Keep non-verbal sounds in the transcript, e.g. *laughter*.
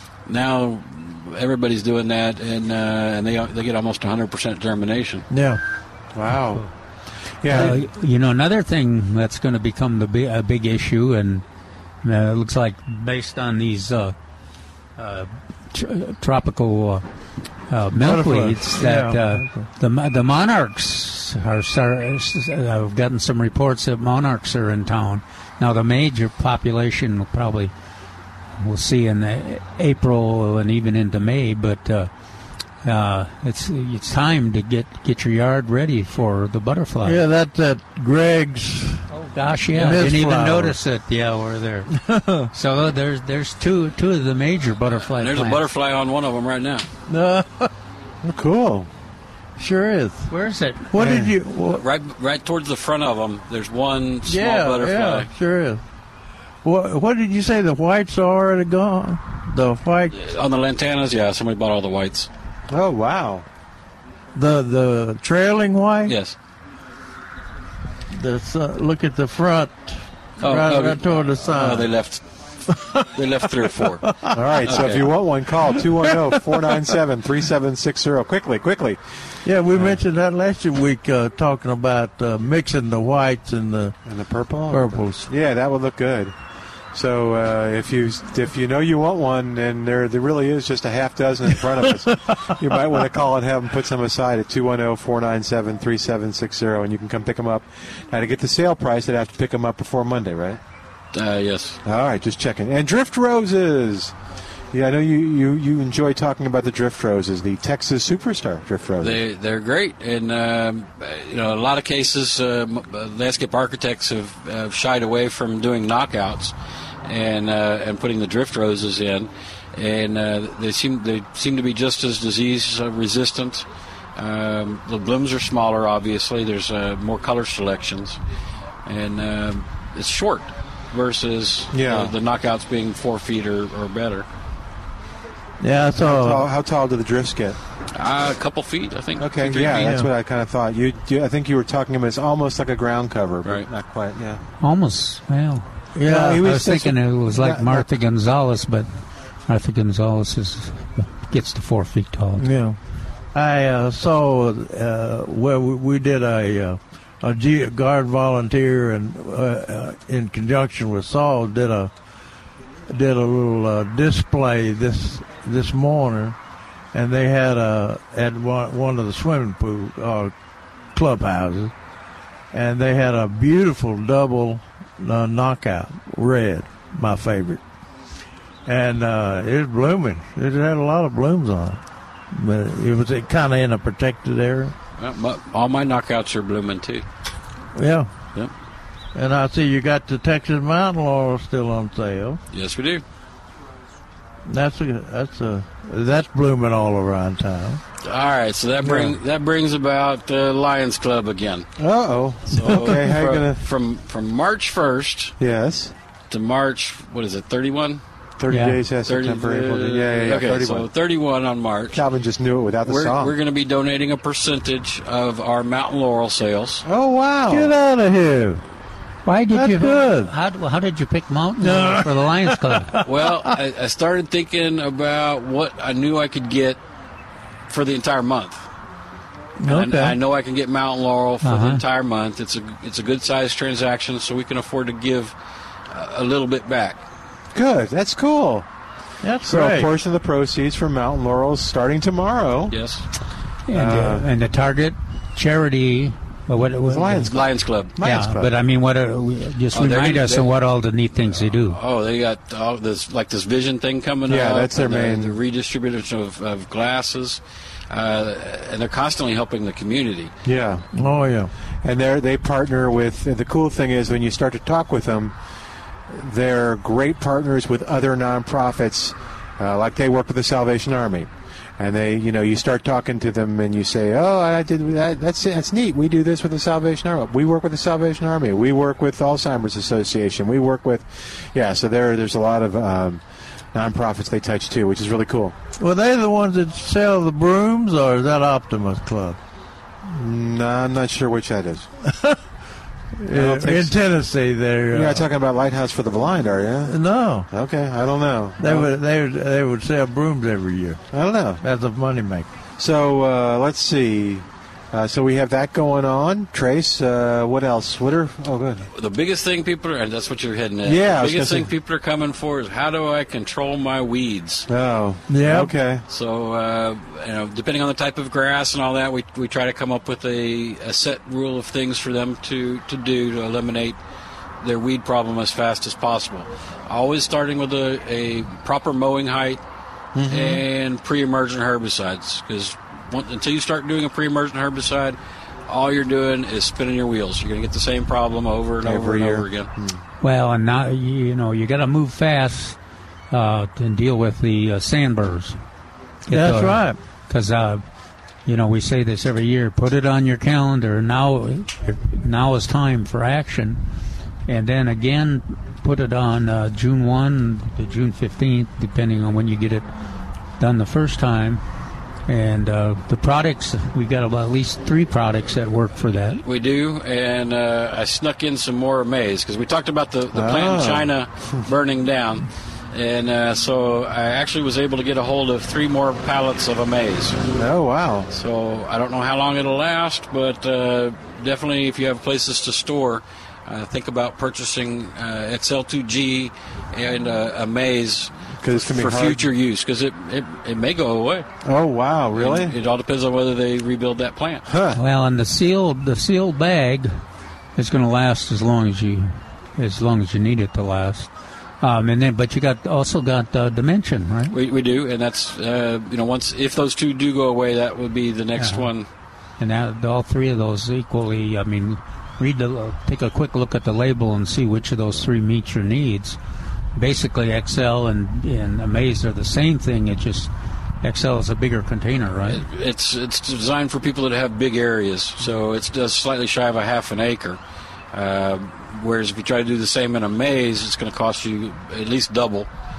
Now everybody's doing that and uh, and they they get almost 100% germination. Yeah. Wow. Uh, you know, another thing that's going to become the big, a big issue, and uh, it looks like based on these uh, uh, tr- tropical uh, uh, milkweeds, Butterflies, that yeah. uh, the mo- the monarchs are. sar- uh, I've gotten some reports that monarchs are in town now. The major population will probably we'll see in uh, April and even into May, but. Uh, uh, it's it's time to get, get your yard ready for the butterflies. Yeah, that that Greg's. Oh gosh, yeah, I didn't even notice it. Yeah, we're there. so uh, there's there's two two of the major butterfly. There's a plants. butterfly on one of them right now. cool. Sure is. Where is it? What did you? wha- Right right towards the front of them, there's one small yeah, butterfly. yeah, sure is. What what did you say? The whites are already gone. The white, On the lantanas, yeah, somebody bought all the whites. Oh wow. the the trailing white. Yes. The su- look at the front, Oh, right, oh, right toward the oh, side. they left. They left three or four. Uh, All right, so if Okay. you want one, oh, call 210 497 3760. Quickly, quickly. yeah, Oh. we mentioned that last week, uh, talking about uh, mixing the whites and the And the purple? purples. Yeah, that would look good. So uh, if you if you know you want one, and there there really is just a half dozen in front of us, you might want to call and have them put some aside at oh, 210-497-3760, and you can come pick them up. Now, to get the sale price, they'd have to pick them up before Monday, right? Uh, yes. All right, just checking. And drift roses. Yeah, I know you, you, you enjoy talking about the drift roses, the Texas superstar drift roses. They they're great, and um, you know a lot of cases uh, m- uh, landscape architects have, have shied away from doing knockouts and uh, and putting the drift roses in, and uh, they seem they seem to be just as disease uh, resistant. Um, the blooms are smaller, obviously. There's uh, more color selections, and um it's short versus Yeah. uh, the knockouts being four feet or, or better. Yeah, so how tall, how tall do the drifts get? Uh, a couple feet, I think. Okay, two, three yeah, feet. that's what I kind of thought. You, you, I think you were talking about it's almost like a ground cover, but Right. not quite. Yeah. Almost. Well, Yeah, I he was- was thinking it was like that- Martha Gonzalez, but Martha Gonzalez is gets to four feet tall. Yeah. I uh, saw uh, where we, we did a uh, a G- guard volunteer and uh, uh, in conjunction with Saul did a did a little uh, display this this morning, and they had a at one, one of the swimming pool uh, clubhouses, and they had a beautiful double uh, knockout red, my favorite, and uh, it was blooming. It had a lot of blooms on it. But it was kind of in a protected area. Well, my- all my knockouts are blooming too. Yeah. Yep. And I see you got the Texas Mountain Laurel still on sale. Yes, we do. That's a that's a that's blooming all around town. All right, so that bring that brings about uh, Lions Club again. Uh oh. So *laughs* okay, how you from, gonna? from from March first Yes. to March what is it thirty one? Thirty Yeah. days has September. April, May. yeah, yeah, yeah. okay, so Thirty-one. thirty one on March. Calvin just knew it without the We're, song. we're going to be donating a percentage of our mountain laurel *laughs* sales. oh wow. Get out of here! Why did That's you? good. How, how did you pick Mountain Laurel for the Lions Club? well, I, I started thinking about what I knew I could get for the entire month. And I, I know I can get Mountain Laurel for Uh-huh. the entire month. It's a it's a good sized transaction, so we can afford to give uh, a, a little bit back. Good. That's cool. That's So great. a portion of the proceeds from Mountain Laurel is starting tomorrow. Yes, and, uh, and the Target charity. Well, what it was Lions Lions Club. Lions yeah, Club. but I mean, what? Are, we- just Oh, they're remind gonna- us of they- what all the neat things they do. Oh, they got all this like this vision thing coming Yeah, up. that's their and the- main- The redistribution of, of glasses, uh, and they're constantly helping the community. Yeah. Oh yeah. and they they partner with the cool thing is when you start to talk with them they're great partners with other nonprofits uh, like they work with the salvation army and they you know you start talking to them and you say oh i did that that's that's neat we do this with the salvation army we work with the salvation army we work with alzheimer's association we work with yeah so there there's a lot of um, nonprofits they touch too which is really cool Were they the ones that sell the brooms, or is that Optimus Club no, i'm not sure which that is Uh, think in so. Tennessee? There. you're not talking about lighthouse for the blind are you no. okay i don't know They would they would, they would sell brooms every year I don't know. as a moneymaker. So uh, let's see. Uh, so we have that going on. Trace, uh, what else? What are? Oh, good. The biggest thing people are, and that's what you're heading at. Yeah, I The was biggest gonna thing say- people are coming for is how do I control my weeds? Oh, Yeah. Okay. So, uh, you know, depending on the type of grass and all that, we, we try to come up with a, a set rule of things for them to, to do to eliminate their weed problem as fast as possible. Always starting with a, a proper mowing height Mm-hmm. and pre emergent herbicides, because until you start doing a pre emergent herbicide, all you're doing is spinning your wheels. You're going to get the same problem over and over Every and year. over again. Well, and now you you know you got to move fast uh, and deal with the uh, sandburrs. That's right. Because uh, you know we say this every year. Put it on your calendar now. Now is time for action, and then again put it on uh, June one to June fifteenth, depending on when you get it done the first time. And uh, the products we got about at least three products that work for that. We do, and uh, I snuck in some more maize because we talked about the, the plant Ah. in *laughs* China burning down, and uh, so I actually was able to get a hold of three more pallets of maize. Oh, wow. So I don't know how long it'll last, but uh, definitely if you have places to store, uh, think about purchasing uh, XL2G and uh, a maize 'Cause it's gonna for be hard. future use because it, it it may go away. Oh, wow. Really? It, it all depends on whether they rebuild that *laughs* plant. Huh. Well, and the sealed the sealed bag is going to last as long as you as long as you need it to last. Um, and then, but you got also got uh, dimension, right? We, we do, and that's uh, you know once if those two do go away, that would be the next Uh-huh. one. And that, all three of those equally. I mean, read the take a quick look at the label and see which of those three meets your needs. Basically, XL and and Amaze are the same thing. It just XL is a bigger container, right? It's it's designed for people that have big areas, so it's just slightly shy of a half an acre. Uh, whereas if you try to do the same in a maze, it's going to cost you at least double